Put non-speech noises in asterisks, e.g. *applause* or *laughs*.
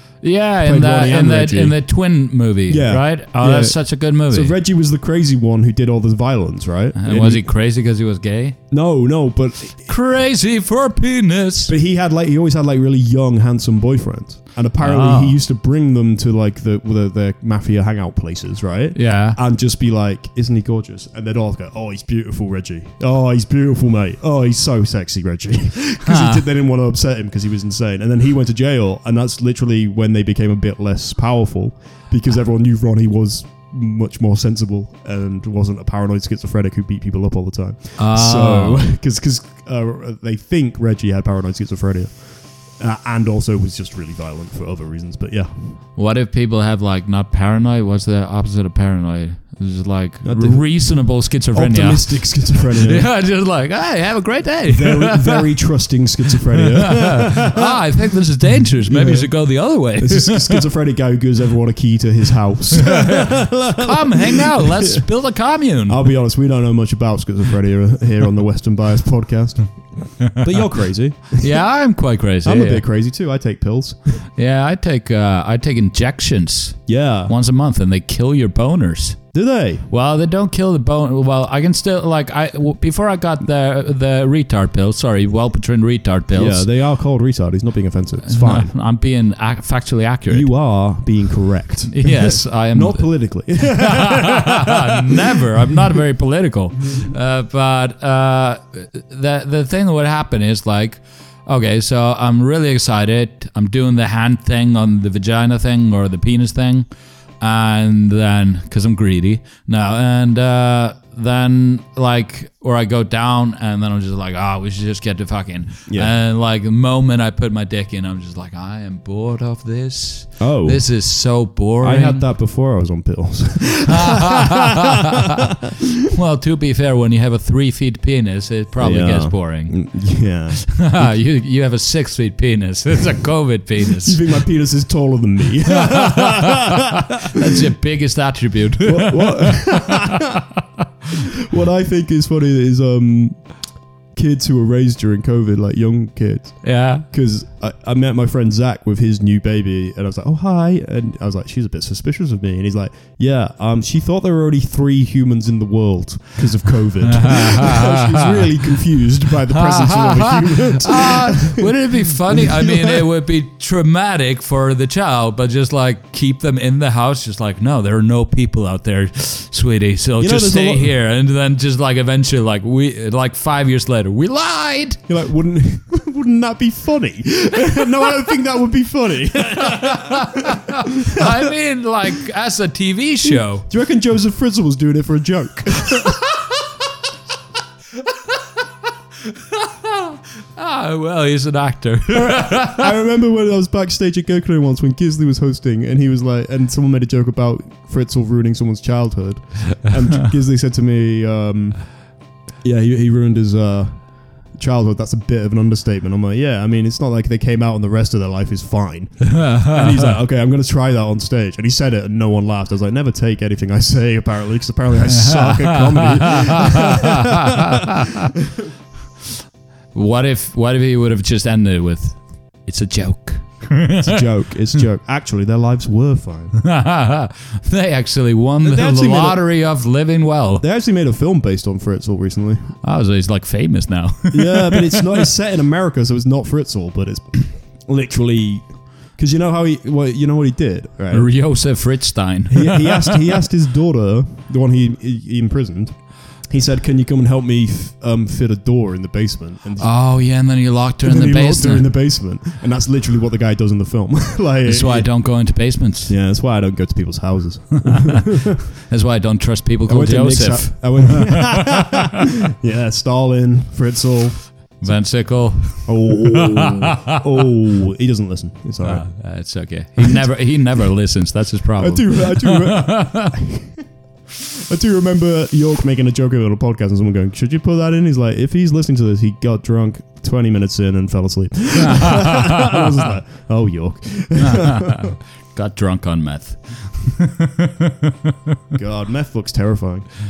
yeah, Played in that Ronnie in and that Reggie. in the twin movie, Yeah. right? Oh, Yeah. that's such a good movie. So Reggie was the crazy one who did all the violence, right? and Uh, was he crazy because he was gay? No, no, but Crazy for penis. But he had like he always had like really young, handsome boyfriends, and apparently Ah. he used to bring them to like the the, the mafia hangout places, right? Yeah. And just be like, "Isn't he gorgeous?" And they'd all go, "Oh, he's beautiful, Reggie. Oh, he's beautiful, mate. Oh, he's so sexy, Reggie." *laughs* Because Huh. did, they didn't want to upset him because he was insane. And then he went to jail, and that's literally when they became a bit less powerful because everyone knew Ronnie was much more sensible and wasn't a paranoid schizophrenic who beat people up all the time. Oh. *laughs* So, because because uh, they think Reggie had paranoid schizophrenia, uh, and also was just really violent for other reasons. But yeah, What if people have like not paranoid? What's the opposite of paranoid? It's just like the- reasonable schizophrenia. optimistic schizophrenia, *laughs* Yeah, just like hey, have a great day. very very trusting schizophrenia. *laughs* ah, I think this is dangerous. Maybe you should go the other *laughs* way. This is a schizophrenic guy who gives everyone a key to his house. Come hang out. Let's build a commune. I'll be honest, we don't know much about schizophrenia here on the Western Bias podcast. But *laughs* you're crazy. yeah, I'm quite crazy. I'm a yeah. bit crazy too. I take pills. Yeah, I take uh, I take injections Yeah. once a month, and they kill your boners. Do they? Well, they don't kill the bone. Well, I can still like I w- before I got the the retard pill. Sorry, Wellbutrin retard pills. Yeah, they are called retard. He's not being offensive. It's fine. *laughs* I'm being ac- factually accurate. You are being correct. *laughs* yes, I am *laughs* *laughs* Not politically. Uh, *laughs* Never. I'm not very political. Uh, but uh, the the thing that would happen is like, okay, so I'm really excited. I'm doing the hand thing on the vagina thing or the penis thing, and then because I'm greedy now, and uh, then like, or I go down, and then I'm just like, ah, we should just get to fucking. Yeah. And like the moment I put my dick in, I'm just like, I am bored of this. Oh. this is so boring. I had that before I was on pills. *laughs* Well, to be fair, when you have a three feet penis, it probably Yeah. gets *laughs* boring. *laughs* yeah. you you have a six feet penis. *laughs* It's a COVID You *laughs* penis. think my penis is taller than *laughs* me? what, That's your biggest attribute. *laughs* what- what I think is funny is um, kids who were raised during COVID, like young kids, yeah. because I, I met my friend Zach with his new baby, and I was like, "Oh hi," and I was like, "She's a bit suspicious of me," and he's like, "Yeah, um, she thought there were only three humans in the world because of COVID. *laughs* She's really confused by the presence of other humans." Ah, wouldn't it be funny? I mean, it would be traumatic for the child, but just like keep them in the house. Just like, no, there are no people out there, sweetie. So You know, just there's a stay lot- here, and then just like eventually, like we, like five years later, We *laughs* lied. You're like, wouldn't *laughs* wouldn't that be funny? *laughs* no, I don't think that would be funny. *laughs* Do I mean, like as a TV *laughs* show. you reckon Joseph Frizzle was doing it for a joke? Ah, well, he's an actor. *laughs* I remember when I was backstage at Gokulin once when Gisley was hosting, and he was like, and someone made a joke about Fritzl ruining someone's childhood, and Gisley said to me, um, "Yeah, he, he ruined his uh, childhood. That's a bit of an understatement." I'm like, "Yeah, I mean, it's not like they came out and the rest of their life is fine." and he's like, "Okay, I'm gonna try that on stage," and he said it, and no one laughed. I was like, "Never take anything I say, apparently, because apparently I suck at comedy." what if? What if he would have just ended with, "It's a joke." *laughs* it's a joke. It's a joke. Actually, their lives were fine. they actually won the actually made a- lottery of living well. They actually made a film based on Fritzl recently. Oh, so he's like famous now. yeah, but it's not. It's set in America, so it's not Fritzl, but it's literally because you know how he. Well, you know what he did, *laughs* right? Josef Ritzstein. He, he asked. He asked his daughter, the one he, he, he imprisoned. He said, "Can you come and help me f- um, fit a door in the basement?" And Oh yeah, and then he locked her and in the then he locked her in basement. the basement, and that's literally what the guy does in the film. *laughs* like, That's why I don't go into basements. yeah, that's why I don't go to people's houses. That's why I don't trust people I called to Nick's Joseph. hou- I went- *laughs* yeah, Stalin, Fritzl. Van *laughs* Sickle. *laughs* Oh, oh, he doesn't listen. It's all right. Uh, it's okay. He never he never listens. That's his I problem. do, I do, I do remember York making a joke of it on a podcast, and someone going, "Should you put that in?" He's like, "If he's listening to this, he got drunk twenty minutes in and fell asleep." *laughs* I was just like, "Oh, York, *laughs* *laughs* Got drunk on meth. God, meth looks terrifying."